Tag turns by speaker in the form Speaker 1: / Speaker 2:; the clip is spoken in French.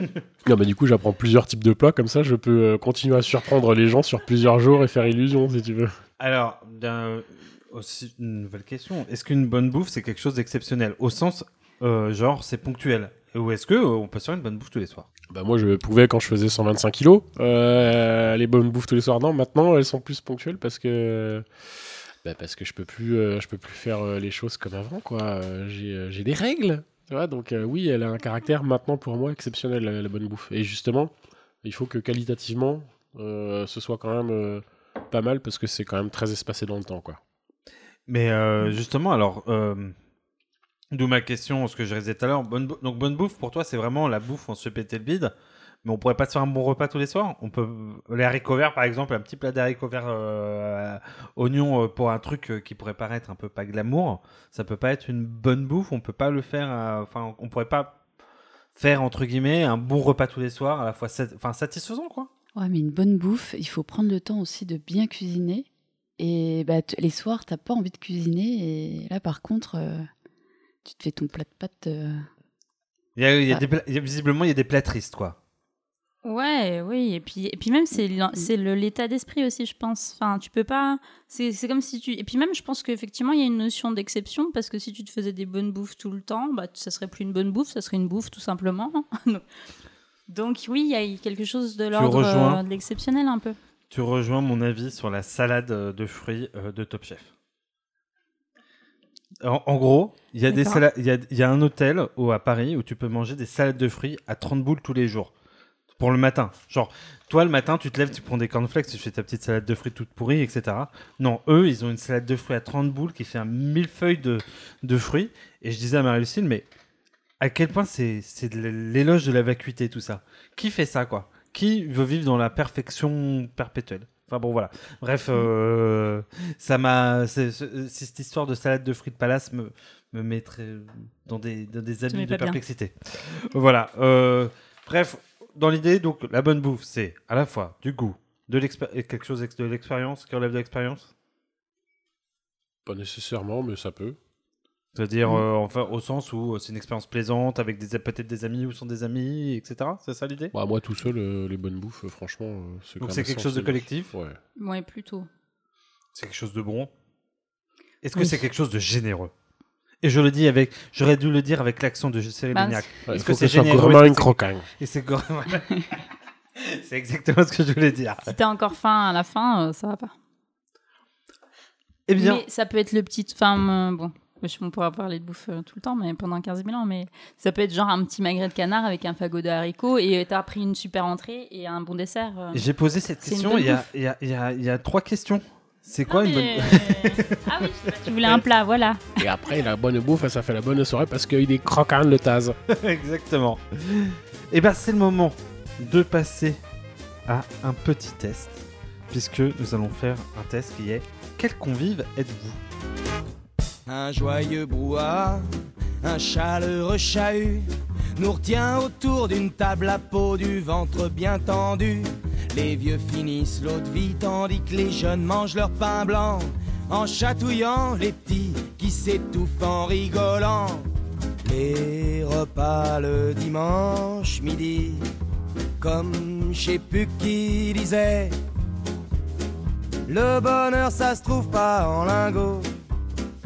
Speaker 1: Non, bah du coup, j'apprends plusieurs types de plats, comme ça, je peux euh, continuer à surprendre les gens sur plusieurs jours et faire illusion, si tu veux.
Speaker 2: Alors, d'un- aussi une nouvelle question. Est-ce qu'une bonne bouffe, c'est quelque chose d'exceptionnel Au sens, euh, genre, c'est ponctuel. Ou est-ce que euh, on peut se faire une bonne bouffe tous les soirs
Speaker 1: Bah moi, je pouvais quand je faisais 125 kilos. Euh, les bonnes bouffes tous les soirs, non. Maintenant, elles sont plus ponctuelles parce que... Bah parce que je peux plus, euh, je peux plus faire euh, les choses comme avant, quoi. Euh, j'ai, euh, j'ai des règles, tu vois. Donc euh, oui, elle a un caractère maintenant pour moi exceptionnel, la, la bonne bouffe. Et justement, il faut que qualitativement, euh, ce soit quand même euh, pas mal parce que c'est quand même très espacé dans le temps, quoi.
Speaker 2: Mais euh, justement, alors, euh, d'où ma question, ce que je disais tout à l'heure. Bonne bou- Donc, bonne bouffe, pour toi, c'est vraiment la bouffe, on se fait péter le bide. Mais on pourrait pas se faire un bon repas tous les soirs On peut. Les haricots verts, par exemple, un petit plat d'haricots verts euh, oignons euh, pour un truc euh, qui pourrait paraître un peu pas glamour. Ça peut pas être une bonne bouffe. On peut pas le faire. euh, Enfin, on pourrait pas faire, entre guillemets, un bon repas tous les soirs, à la fois sat- enfin, satisfaisant, quoi.
Speaker 3: Ouais, mais une bonne bouffe, il faut prendre le temps aussi de bien cuisiner. Et bah, t- les soirs, t'as pas envie de cuisiner. Et là, par contre, euh, tu te fais ton plat de pâtes. euh,
Speaker 2: Il y a- il y a
Speaker 3: Ah.
Speaker 2: des pla- il y a- visiblement, il y a des plats tristes, quoi.
Speaker 4: Ouais, oui, et puis, et puis même c'est l'en- c'est le- l'état d'esprit aussi, je pense. Enfin, tu peux pas. C'est c'est comme si tu. Et puis même, je pense qu'effectivement, il y a une notion d'exception parce que si tu te faisais des bonnes bouffes tout le temps, bah, ça serait plus une bonne bouffe, ça serait une bouffe tout simplement. Donc oui, il y a quelque chose de l'ordre
Speaker 2: rejoins.
Speaker 4: euh, de l'exceptionnel un peu.
Speaker 2: Tu rejoins mon avis sur la salade euh, de fruits euh, de Top Chef. En, en gros, il y, a des
Speaker 5: D'accord.
Speaker 2: salades- il y a, il y a un hôtel au- à Paris où tu peux manger des salades de fruits à 30 boules tous les jours. Pour le matin. Genre, toi, le matin, tu te lèves, tu prends des cornflakes, tu fais ta petite salade de fruits toute pourrie, etc. Non, eux, ils ont une salade de fruits à 30 boules qui fait un millefeuille de, de fruits. Et je disais à Marie-Lucille, mais à quel point c'est c'est de l'éloge de la vacuité, tout ça. Qui fait ça, quoi Qui veut vivre dans la perfection perpétuelle Enfin bon, voilà. Bref, euh, ça m'a. c'est- c'est- Cette histoire de salade de fruits de palace me, me mettrait dans des, dans des
Speaker 5: mets
Speaker 2: abîmes
Speaker 5: pas
Speaker 2: de
Speaker 5: bien.
Speaker 2: perplexité. voilà. euh, bref, dans l'idée, donc, la bonne bouffe, c'est à la fois du goût, de l'expé- et quelque chose de l'expérience, qui relève de l'expérience,
Speaker 1: Pas nécessairement, mais ça peut.
Speaker 2: C'est-à-dire,
Speaker 1: Mm.
Speaker 2: euh, enfin, au sens où euh, c'est une expérience plaisante avec des peut-être des amis ou sont des amis, etc. C'est ça l'idée
Speaker 1: Bah, moi tout seul, euh, les bonnes bouffes, euh, franchement. euh, quand
Speaker 2: Donc c'est
Speaker 1: même
Speaker 2: quelque chose de
Speaker 1: essentiel.
Speaker 2: collectif
Speaker 1: Ouais.
Speaker 4: Ouais, plutôt.
Speaker 2: C'est quelque chose de bon. Est-ce que
Speaker 4: Oui.
Speaker 2: c'est quelque chose de généreux Et je le dis avec, j'aurais dû le dire avec l'accent de
Speaker 4: Bah,
Speaker 2: Cérémoniac.
Speaker 4: c'est- Ouais, il
Speaker 2: Est-ce
Speaker 1: faut que ce soit gourmand
Speaker 2: Est-ce
Speaker 1: une
Speaker 2: que c'est-
Speaker 1: croquagne.
Speaker 2: Et c'est gourmand. c'est exactement ce que je voulais dire.
Speaker 4: Si t'as encore faim à la fin, euh, ça va pas.
Speaker 2: Eh bien-
Speaker 4: Mais ça peut être le petit. Enfin, euh, bon, je, on pourra parler de bouffe euh, tout le temps, mais pendant 15 000 ans. Mais ça peut être genre un petit magret de canard avec un fagot de haricots et euh, t'as pris une super entrée et un bon dessert. euh.
Speaker 2: J'ai posé cette
Speaker 4: C'est une
Speaker 2: question
Speaker 4: bonne
Speaker 2: il y, a,
Speaker 4: bouffe.
Speaker 2: il, y a, il y a- il y a trois questions. C'est quoi une
Speaker 4: mais-
Speaker 2: bonne.
Speaker 4: ah oui, tu voulais un plat, voilà.
Speaker 1: Et après, la bonne bouffe, ça fait la bonne soirée parce qu'il est croquant le Taz.
Speaker 2: Exactement. Et ben c'est le moment de passer à un petit test, puisque nous allons faire un test qui est quel convive êtes-vous
Speaker 5: Un joyeux brouhaha, un chaleureux chahut nous retient autour d'une table à peau du ventre bien tendu. Les vieux finissent l'eau de vie tandis que les jeunes mangent leur pain blanc en chatouillant les petits qui s'étouffent en rigolant. Les repas le dimanche midi, comme je sais plus qui disait, le bonheur ça se trouve pas en lingots